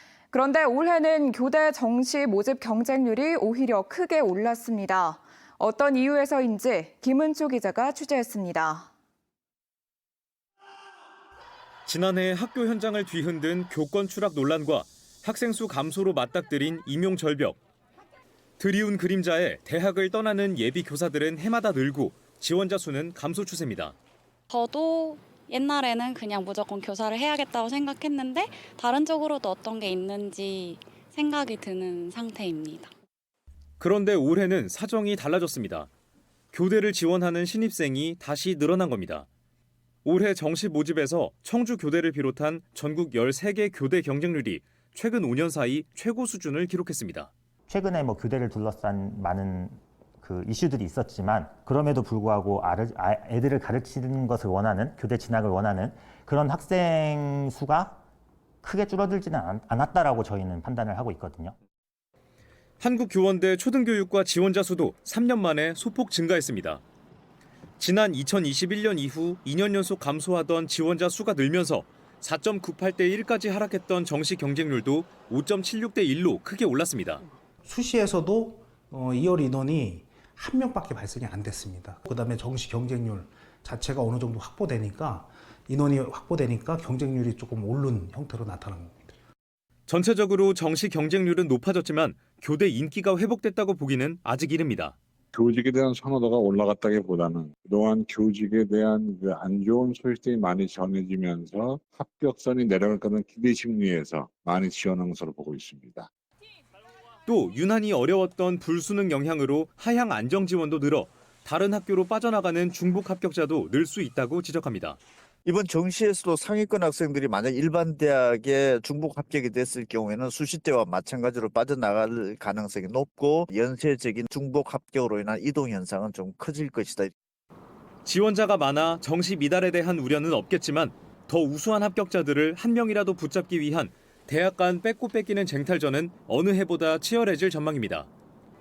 그런데 올해는 교대 정시 모집 경쟁률이 오히려 크게 올랐습니다. 어떤 이유에서인지 김은초 기자가 취재했습니다. 지난해 학교 현장을 뒤흔든 교권 추락 논란과 학생 수 감소로 맞닥뜨린 임용 절벽. 드리운 그림자에 대학을 떠나는 예비 교사들은 해마다 늘고 지원자 수는 감소 추세입니다. 저도 옛날에는 그냥 무조건 교사를 해야겠다고 생각했는데 다른 쪽으로도 어떤 게 있는지 생각이 드는 상태입니다. 그런데 올해는 사정이 달라졌습니다. 교대를 지원하는 신입생이 다시 늘어난 겁니다. 올해 정시 모집에서 청주 교대를 비롯한 전국 13개 교대 경쟁률이 최근 5년 사이 최고 수준을 기록했습니다. 최근에 뭐 교대를 둘러싼 많은 그 이슈들이 있었지만 그럼에도 불구하고 아를, 아, 애들을 가르치는 것을 원하는 교대 진학을 원하는 그런 학생 수가 크게 줄어들지는 않- 않았다라고 저희는 판단을 하고 있거든요. 한국교원대 초등교육과 지원자 수도 3년 만에 소폭 증가했습니다. 지난 2021년 이후 2년 연속 감소하던 지원자 수가 늘면서 4.98대 1까지 하락했던 정시 경쟁률도 5.76대 1로 크게 올랐습니다. 수시에서도 어, 2월 인원이 한 명밖에 발생이 안 됐습니다. 그 다음에 정시 경쟁률 자체가 어느 정도 확보되니까 인원이 확보되니까 경쟁률이 조금 오른 형태로 나타난 겁니다. 전체적으로 정시 경쟁률은 높아졌지만 교대 인기가 회복됐다고 보기는 아직 이릅니다. 교직에 대한 선호도가 올라갔다기보다는 그동안 교직에 대한 그 안 좋은 소식들이 많이 전해지면서 합격선이 내려갈 거는 기대 심리에서 많이 지원한 것으로 보고 있습니다. 또 유난히 어려웠던 불수능 영향으로 하향 안정 지원도 늘어 다른 학교로 빠져나가는 중복 합격자도 늘 수 있다고 지적합니다. 이번 정시에서도 상위권 학생들이 만약 일반 대학에 중복 합격이 됐을 경우에는 수시 때와 마찬가지로 빠져나갈 가능성이 높고 연쇄적인 중복 합격으로 인한 이동 현상은 좀 커질 것이다. 지원자가 많아 정시 미달에 대한 우려는 없겠지만 더 우수한 합격자들을 한 명이라도 붙잡기 위한 대학 간 뺏고 뺏기는 쟁탈전은 어느 해보다 치열해질 전망입니다.